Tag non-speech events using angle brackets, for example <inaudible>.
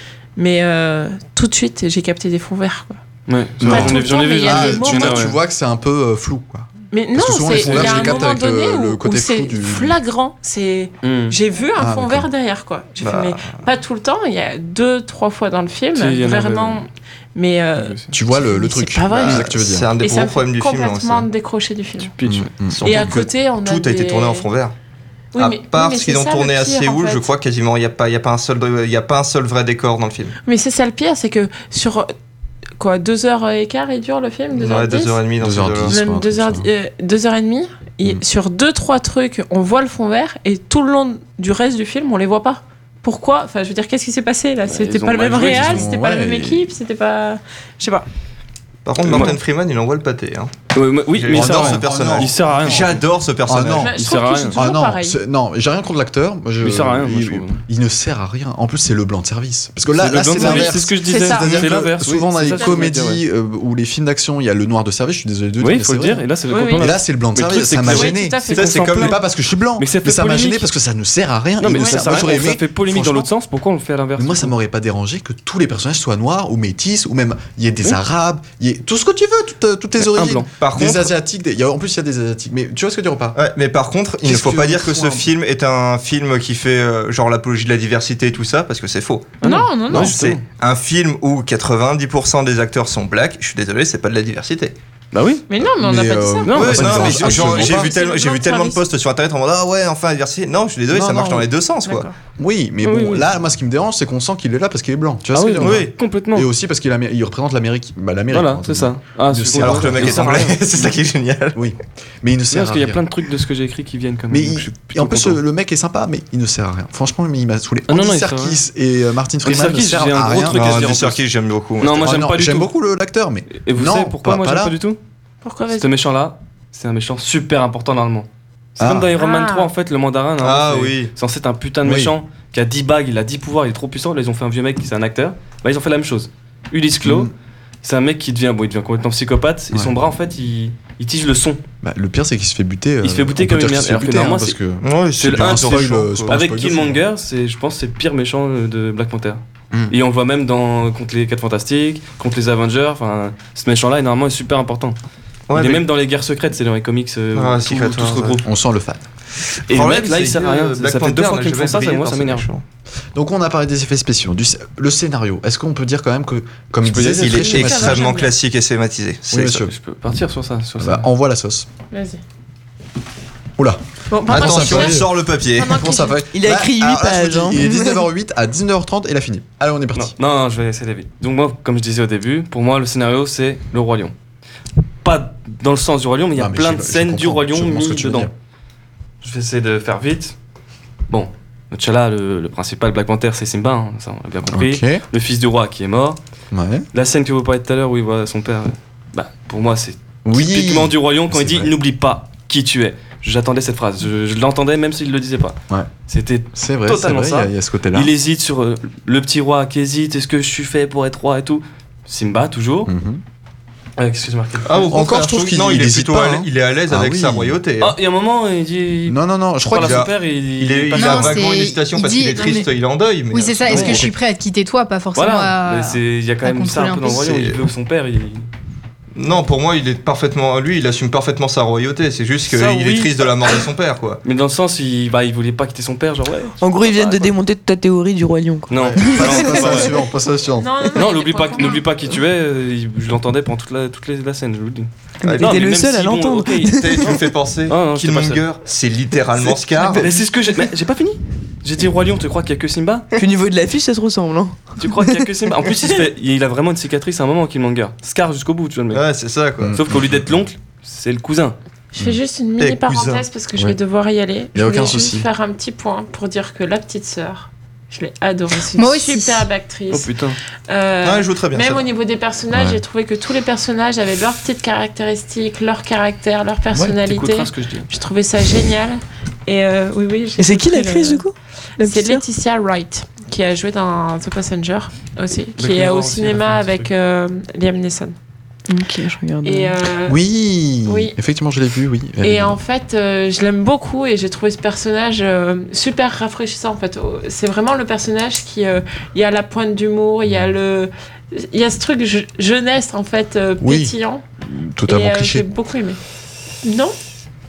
mais euh, tout de suite j'ai capté des fonds verts. Quoi. Ouais, Pas j'en tout ai- le j'en ai temps, mais vu. il y a j'en ai Ah, des vu. moments- tu Il y en a, vois- tu ouais. vois que c'est un peu euh, flou, quoi. Mais Parce que non, souvent, les c'est- fonds il y verts, a je un les capte moment avec le- donné le où, côté où flou c'est du- flagrant. C'est Mm. j'ai vu un Ah, d'accord. fond vert derrière quoi. J'ai Bah. fait mais pas tout le temps. Il y a deux trois fois dans le film Si, il y en avait, vraiment, ouais. mais euh, Tu vois le, le Mais truc. c'est pas vrai. C'est ça que tu veux C'est dire. un des et gros ça me problèmes fait du film. hein, complètement ça. décrocher du film. Tu pitches. Mm, mm. Et Surtout à que côté, on a Tout a été des- tourné en fond vert. Oui, à mais- part oui, mais ce qu'ils c'est ont ça, tourné le à pire, en Séoul, fait. je crois quasiment il n'y a, pas- il y a, pas un seul- il y a pas un seul vrai décor dans le film. Mais c'est ça le pire, c'est que sur euh, quoi, 2h15 il dure le film 2 Ouais, Deux h 10 heures et demie dans Deux ce heures deux-là. dix. même Ouais, 2h, comme ça. euh, 2h30, et Mm. sur 2-3 trucs, on voit le fond vert et tout le long du reste du film, on les voit pas. Pourquoi Enfin, je veux dire, qu'est-ce qui s'est passé là C'était ils ont pas le mal même joué, ils réal, ont- c'était pas la ouais, même et- équipe, c'était pas. Je sais pas. Par contre, Ouais. Martin Freeman, il envoie le pâté. hein. Ouais, moi- oui, mais il sert J'adore à ce rien. personnage. Il sert à rien. J'adore ce personnage. Ah, non. Je- il je sert à trouve qu'il rien. est toujours ah non, pareil. c'est- non, j'ai rien contre l'acteur. Moi, je- Il sert à rien, moi, je il, trouve. il ne sert à rien. En plus, c'est le blanc de service. Parce que là, C'est le là, blanc c'est de service, l'inverse. C'est ce que je C'est disais. ça. C'est C'est-à-dire l'inverse. que Souvent oui, dans c'est les ça que je voulais dire, ouais. comédies euh, ou les films d'action, il y a le noir de service. Je suis désolé de le Oui, dire, il mais faut c'est le dire. vrai. Et là, c'est le Oui, oui. compliment. Et là, c'est le blanc de Mais le truc, service. c'est Ça que m'a c'est- gêné. Oui, tout à Ça, fait. Ça, c'est c'est qu'on comme s'en mais plaint. pas parce que je suis blanc. Mais ça fait Mais ça m'a polémique. gêné parce que ça ne sert à rien. Non, mais Moi, ça sert à moi, rien, j'aurais Ça aimé- fait polémique dans l'autre franchement, sens. Pourquoi on le fait à l'inverse mais moi, ça m'aurait pas dérangé que tous les personnages soient noirs ou métis ou même il y ait des Oui. arabes, il y ait tout ce que tu veux, toutes, euh, toutes tes Un origines. blanc. Par Des contre, asiatiques, des- il y a- en plus il y a des asiatiques. Mais tu vois ce que tu repars Ouais, mais par contre, il ne Qu'est-ce faut que pas vous dire que ce foutez film est un film qui fait euh, genre l'apologie de la diversité et tout ça, parce que c'est faux. Ah Non, non, non. Non, c'est justement. un film où 90% des acteurs sont blacks. Je suis désolé, c'est pas de la diversité. Bah oui. Mais non, mais on n'a Mais, pas dit euh, ça. Non, Ouais, bah, ça non, ne mais dérange genre, absolument j'ai pas. vu, tellement- C'est j'ai vu le tellement de service. posts sur internet en mode ah ouais, enfin la diversité. Non, je suis désolé, Non, ça marche non. dans les deux sens quoi. D'accord. Oui, mais Oui, bon, oui. là, moi, ce qui me dérange, c'est qu'on sent qu'il est là parce qu'il est blanc. Tu vois Ah ce oui, que je veux dire oui, complètement. Et aussi parce qu'il amé- il représente l'Amérique. Bah, l'Amérique. Voilà, en c'est tout cas. ça. Ah, De c'est- Ouais, Alors que le mec Il est sert à anglais, rien. <laughs> c'est ça qui est génial. Oui. Mais il ne sert Parce à qu'il y rien. a plein de trucs de ce que j'ai écrit qui viennent quand même. Mais donc il- je suis et plutôt en plus, content. le le mec est sympa, mais il ne sert à rien. Franchement, il m'a saoulé. Ah non, non, Andy il sert à Serkis et euh, Martin Andy Freeman ne Serkis, servent j'ai un à gros rien. truc à Non, dire, en Andy Serkis, j'aime beaucoup. moi. Non, moi Ah j'aime non, pas du j'aime tout. beaucoup le- l'acteur, mais Et vous euh, Non, savez pourquoi pas- moi pas j'aime là. Ah, pas du tout Pourquoi Ce vas-y méchant là, c'est un méchant super important dans le monde. C'est Ah. comme dans Iron Man Ah. 3 en fait, le mandarin. normalement, Ah c'est- oui. C'est censé être un putain de Oui. méchant qui a 10 bagues, il a 10 pouvoirs, il est trop puissant. Là ils ont fait un vieux mec qui c'est un acteur. Bah ils ont fait la même chose. Ulysse Clos, Mm. c'est un mec qui devient, bon, il devient complètement psychopathe. Et Ouais. son bras en fait, il, il tige le son. bah, le pire, c'est qu'il se fait buter. euh, Il se fait buter on peut comme dire une qu'il se fait merde, alors que buter, hein, normalement, parce c'est- que. Ouais, C'est le super un, intéressant, c'est le- quoi. Bon, Avec je peux le Killmonger, c'est, je pense, c'est le pire méchant euh, de Black Panther. Mm. Et on le voit même dans contre les 4 Fantastiques, contre les Avengers. Enfin, ce méchant-là, est normalement, est super important. Ouais, il est mais- même dans les guerres secrètes, c'est dans les comics, euh, Ah, où tout, Secret tout se Wars, ouais. regroupe. On sent le fan. Et le Problème, mec, là, c'est il sert que à rien. Black Ça fait deux Panther fois n'a qu'ils me font jamais ça, ça, brillé moi, par ça ses m'énerve. méchants. Donc, on a parlé des effets spéciaux. Du... sc- Le scénario, est-ce qu'on peut dire quand même que, comme Je il peux disait, dire, c'est Il très est schématique extrêmement classique et schématisé. Oui, C'est ça. monsieur. Je peux partir sur ça. Sur Bah, ça. envoie la sauce. Vas-y. Oula. Bon, par Attends, contre, Attention, ça il peut- sort le papier. Pendant Pour qu'il- sa feuille. Il a écrit huit alors là, je vous pages, hein. dis, Il <laughs> est 19h08 à 19h30 et il a fini. Allez, on est Non, parti. non, non, je vais essayer d'aller vite. Donc moi, comme je disais au début, pour moi, le scénario, c'est le Roi Lion. Pas dans le sens du Roi Lion, mais il y a Non, mais plein je- de je scènes du comprends, Roi je Lion comprends ce que mises tu veux dedans. dire. Je vais essayer de faire vite. Bon, T'Challa, le, le principal Black Panther, c'est Simba, hein, ça on l'a bien compris. Le fils du roi qui est mort. Ouais. La scène que vous parlez tout à l'heure où il voit son père, euh, bah, pour moi, c'est Oui. typiquement du Royaume quand C'est il dit vrai. N'oublie pas qui tu es. J'attendais cette phrase, je, je l'entendais même s'il le disait pas. Ouais. C'était. C'est vrai, c'est Totalement vrai, il y ça. a- il y, a ce côté-là. Il hésite sur euh, le petit roi qui hésite est-ce que je suis fait pour être roi et tout. Simba, toujours. Mhm. Euh, Qu'est-ce que j'ai marqué Ah, au Encore, contraire, je trouve qu'il- non, il, il est hésite plutôt pas, à l'aise- hein. il est à l'aise Ah avec oui. sa royauté. Ah, il y a un moment, il dit. Non, non, non, je crois parle qu'il à qu'il a. son père, il, Il, est, pas il a Non, vaguement c'est- une hésitation il parce dit- qu'il est non, triste, mais- il est en deuil. Mais Oui, c'est ça. Est-ce que je suis prêt à te quitter toi Pas forcément Voilà, à- mais c'est- il y a quand à même ça un peu contrôler dans un le peu. royaume. Il C'est- veut que son père, il. Non, pour moi, il est parfaitement. Lui, il assume parfaitement sa royauté. C'est juste qu'il Ça, est oui. triste de la mort de son <laughs> père, quoi. Mais dans le sens, il, bah, il voulait pas quitter son père, genre ouais. En gros, ils viennent de démonter toute ta théorie du roi lion. quoi. Non, non, Passe- c'est passe à pas la vrai. suivante, passe à la suivante. Non, non, <laughs> non, non il y a n'oublie des pas, points que- communs. n'oublie pas qui tu es. euh, il- Je l'entendais pendant toute la, toute les- la scène, je vous le dis. Mais Non, T'étais mais le même seul à si, bon, l'entendre. ok, il- Tu me fais penser. Ah, non, j'étais pas seul. Killmonger, c'est littéralement Scar. Mais c'est ce que j'ai. mais j'ai pas fini. J'ai dit Roi Lion, tu crois qu'il y a que Simba Puis Au niveau de l'affiche, ça se ressemble. Hein. Tu crois qu'il y a que Simba En plus, il, se fait- il a vraiment une cicatrice à un moment, Killmonger. Scar jusqu'au bout, tu vois le mec. Ouais, c'est ça, quoi. Mm. Sauf qu'au lieu d'être l'oncle, c'est le cousin. Je Hmm. fais juste une Eh, mini cousin. parenthèse parce que je Ouais. vais devoir y aller. Y a je aucun voulais juste souci. faire un petit point pour dire que la petite sœur, je l'ai adorée. C'est une Moi aussi. superbe Oh actrice. putain. Euh, Ah, il joue très bien. ça. même au niveau des personnages, Ouais. j'ai trouvé que tous les personnages avaient leurs petites caractéristiques, leur caractère, leur personnalité. T'écouteras ce que je dis. J'ai trouvé ça génial. Et euh, oui, oui. j'ai Et c'est qui noté l'actrice le- du coup La C'est petite sœur Laetitia Wright qui a joué dans The Passenger aussi, qui est Mirror au aussi, elle cinéma a fait un petit avec euh, Liam Neeson. Ok, je regarde. Bah, Et, euh, Oui. Oui. Effectivement, je l'ai vu, oui. et en fait, euh, je l'aime beaucoup et j'ai trouvé ce personnage euh, super rafraîchissant. En fait, Oh, c'est vraiment le personnage qui, euh, il y a la pointe d'humour, il y a le, il y a ce truc je- jeunesse en fait euh, Oui. pétillant. Totalement et euh, j'ai cliché. beaucoup aimé. Non,